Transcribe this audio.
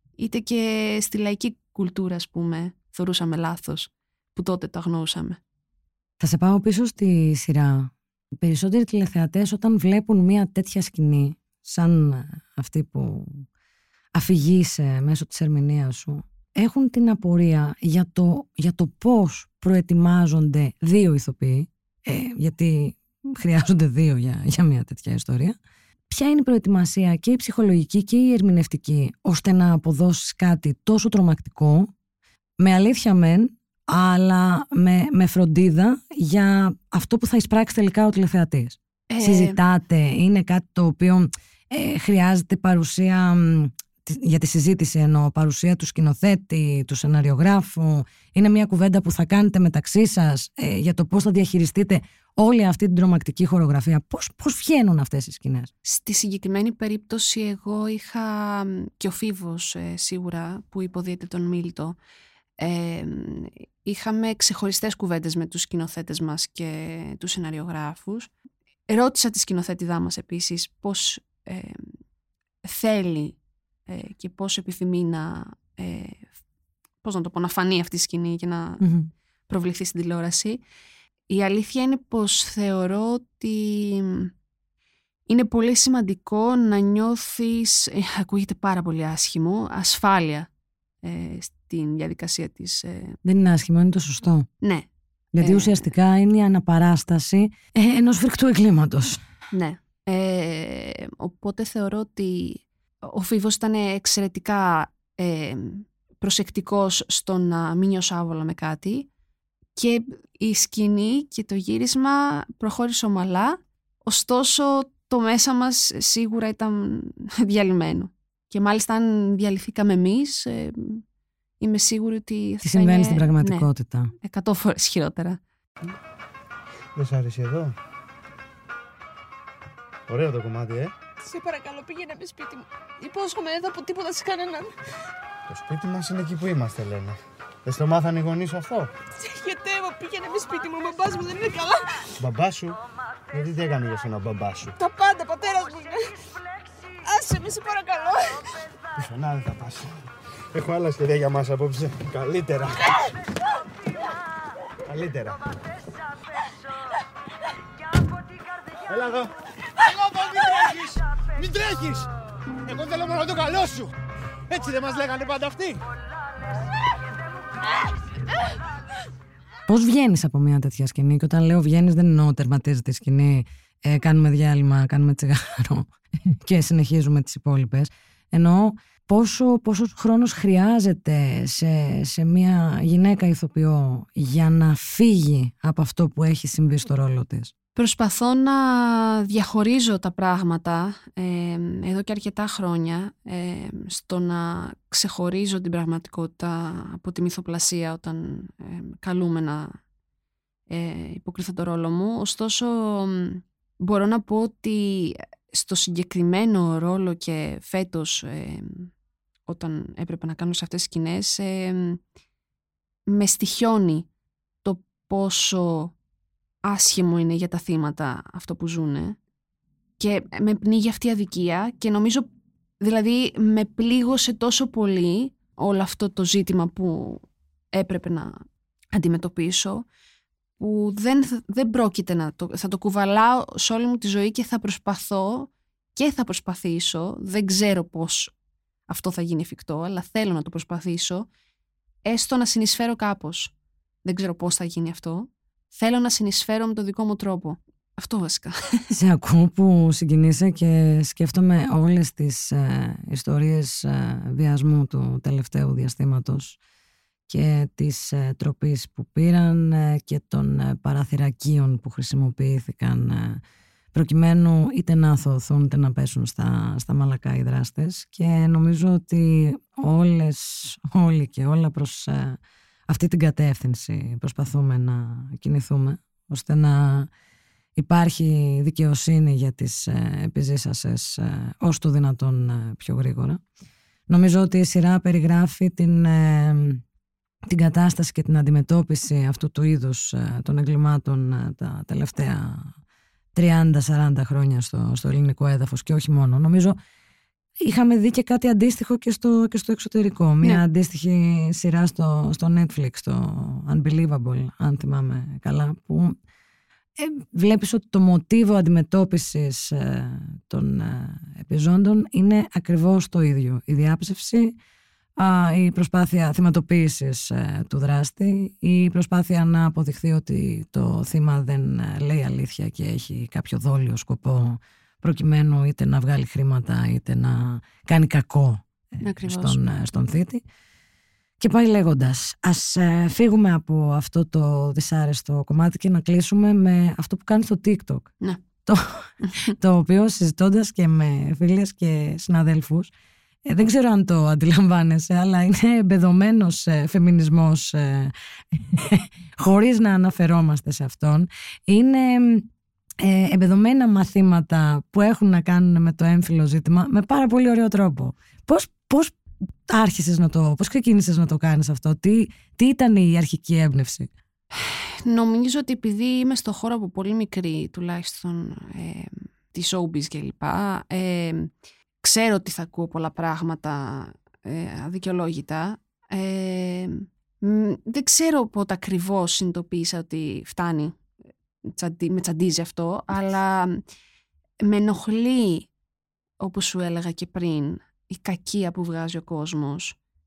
είτε και στη λαϊκή κουλτούρα, ας πούμε, θεωρούσαμε λάθος, που τότε το αγνοούσαμε. Θα σε πάω πίσω στη σειρά περισσότεροι τηλεθεατές όταν βλέπουν μια τέτοια σκηνή, σαν αυτή που αφηγείσαι μέσω της ερμηνείας σου, έχουν την απορία για το, για το πώς προετοιμάζονται δύο ηθοποιοί, ε, γιατί χρειάζονται δύο για, για μια τέτοια ιστορία, ποια είναι η προετοιμασία και η ψυχολογική και η ερμηνευτική ώστε να αποδώσεις κάτι τόσο τρομακτικό με αλήθεια μεν αλλά με, με φροντίδα για αυτό που θα εισπράξει τελικά ο τηλεθεατής. Ε... Συζητάτε, είναι κάτι το οποίο ε, χρειάζεται παρουσία για τη συζήτηση εννοώ, παρουσία του σκηνοθέτη, του σεναριογράφου. Είναι μια κουβέντα που θα κάνετε μεταξύ σας ε, για το πώς θα διαχειριστείτε όλη αυτή την τρομακτική χορογραφία. Πώς, πώς βγαίνουν αυτές οι σκηνές; Στη συγκεκριμένη περίπτωση εγώ είχα και ο Φίβος ε, σίγουρα που υποδίεται τον Μίλτο. Ε, είχαμε ξεχωριστές κουβέντες με τους σκηνοθέτες μας και τους σεναριογράφους. Ρώτησα τη σκηνοθέτηδά μας επίσης πώς ε, θέλει ε, και πώς επιθυμεί να, ε, πώς να το πω, να φανεί αυτή η σκηνή και να προβληθεί στην τηλεόραση. Η αλήθεια είναι πως θεωρώ ότι είναι πολύ σημαντικό να νιώθεις, ε, ακούγεται πάρα πολύ άσχημο, ασφάλεια ε, στην διαδικασία της. Ε... Δεν είναι άσχημο, είναι το σωστό. Ναι. Γιατί ε, ουσιαστικά είναι η αναπαράσταση ε, ενός φρικτού εγκλήματος. Ναι. οπότε θεωρώ ότι ο Φίβος ήταν εξαιρετικά προσεκτικός στο να μην νιώσω άβολα με κάτι και η σκηνή και το γύρισμα προχώρησε ομαλά, ωστόσο το μέσα μας σίγουρα ήταν διαλυμένο. Και μάλιστα αν διαλυθήκαμε εμείς, ε, είμαι σίγουρη ότι Τι συμβαίνει στην πραγματικότητα; Ναι, εκατό φορές χειρότερα. Δεν σ' άρεσε εδώ; Ωραίο το κομμάτι, ε. Σε παρακαλώ, πήγαινε με σπίτι μου. Υπόσχομαι, δεν θα πω τίποτα σε κανέναν. Το σπίτι μας είναι εκεί που είμαστε, Λένα. Δεν στο μάθανε οι γονείς σου αυτό. Σε πήγαινε με σπίτι μου. Ο μπαμπάς μου δεν είναι καλά. Μπαμπά σου. Γιατί τι έκανε για σένα ο μπαμπά σου. Τα πάντα, πατέρα μου είναι. Άσε με, σε παρακαλώ. Πουθενά δεν θα πας. Έχω άλλα σχέδια για μας απόψε. Καλύτερα. Καλύτερα. Έλα εδώ. Έλα εδώ, μην τρέχεις. Μην τρέχεις. Εγώ θέλω μόνο το καλό σου. Έτσι δεν μας λέγανε πάντα αυτοί. Πώς βγαίνεις από μια τέτοια σκηνή, και όταν λέω βγαίνεις, δεν εννοώ τερματίζεται η σκηνή, ε, κάνουμε διάλειμμα, κάνουμε τσιγάρο και συνεχίζουμε τις υπόλοιπες. Εννοώ πόσο, πόσος χρόνος χρειάζεται σε, σε μια γυναίκα ηθοποιό για να φύγει από αυτό που έχει συμβεί στο ρόλο της. Προσπαθώ να διαχωρίζω τα πράγματα ε, εδώ και αρκετά χρόνια ε, στο να ξεχωρίζω την πραγματικότητα από τη μυθοπλασία όταν ε, καλούμε να ε, υποκριθώ το ρόλο μου. Ωστόσο μπορώ να πω ότι στο συγκεκριμένο ρόλο και φέτος ε, όταν έπρεπε να κάνω σε αυτές τις σκηνές με στοιχιώνει το πόσο άσχημο είναι για τα θύματα αυτό που ζουνε και με πνίγει αυτή η αδικία και νομίζω δηλαδή με πλήγωσε τόσο πολύ όλο αυτό το ζήτημα που έπρεπε να αντιμετωπίσω που δεν, δεν πρόκειται να το, θα το κουβαλάω σε όλη μου τη ζωή και θα προσπαθώ και θα προσπαθήσω, δεν ξέρω πώς αυτό θα γίνει εφικτό, αλλά θέλω να το προσπαθήσω, έστω να συνεισφέρω κάπως. Δεν ξέρω πώς θα γίνει αυτό, Θέλω να συνεισφέρω με το δικό μου τρόπο. Αυτό βασικά. Σε ακούω που συγκινείσαι και σκέφτομαι όλες τις ε, ιστορίες ε, βιασμού του τελευταίου διαστήματος και της ε, τροπής που πήραν ε, και των ε, παραθυρακίων που χρησιμοποιήθηκαν προκειμένου είτε να αθωωθούν είτε να πέσουν στα, στα μαλακά οι δράστες και νομίζω ότι όλες, όλοι και όλα προς αυτή την κατεύθυνση προσπαθούμε να κινηθούμε ώστε να υπάρχει δικαιοσύνη για τις ε, επιζήσασες ε, ως το δυνατόν ε, πιο γρήγορα. Νομίζω ότι η σειρά περιγράφει την, την κατάσταση και την αντιμετώπιση αυτού του είδους των εγκλημάτων τα τελευταία 30-40 χρόνια στο, στο ελληνικό έδαφος και όχι μόνο. Νομίζω Είχαμε δει και κάτι αντίστοιχο και στο, και στο εξωτερικό. Μια ναι. αντίστοιχη σειρά στο, στο Netflix, το Unbelievable, αν θυμάμαι καλά, που ε, βλέπεις ότι το μοτίβο αντιμετώπισης ε, των ε, επιζώντων είναι ακριβώς το ίδιο. Η διάψευση, η προσπάθεια θυματοποίησης του δράστη, η προσπάθεια να αποδειχθεί ότι το θύμα δεν λέει αλήθεια και έχει κάποιο δόλιο σκοπό προκειμένου είτε να βγάλει χρήματα είτε να κάνει κακό στον, στον θήτη. Και πάει λέγοντας, ας ε, φύγουμε από αυτό το δυσάρεστο κομμάτι και να κλείσουμε με αυτό που κάνει στο TikTok. Ναι. Το, το οποίο συζητώντας και με φίλες και συναδέλφους, ε, δεν ξέρω αν το αντιλαμβάνεσαι, αλλά είναι εμπεδομένος ε, φεμινισμός ε, χωρίς να αναφερόμαστε σε αυτόν. Είναι ε, εμπεδομένα μαθήματα που έχουν να κάνουν με το έμφυλο ζήτημα με πάρα πολύ ωραίο τρόπο. Πώς, πώς άρχισες να το, πώς ξεκίνησες να το κάνεις αυτό, τι, τι ήταν η αρχική έμπνευση; Νομίζω ότι επειδή είμαι στο χώρο από πολύ μικρή, τουλάχιστον ε, της showbiz και λοιπά, ε, ξέρω ότι θα ακούω πολλά πράγματα ε, αδικαιολόγητα. Ε, δεν ξέρω πότε ακριβώς συνειδητοποίησα ότι φτάνει, με τσαντίζει αυτό, αλλά με ενοχλεί, όπως σου έλεγα και πριν, η κακία που βγάζει ο κόσμος,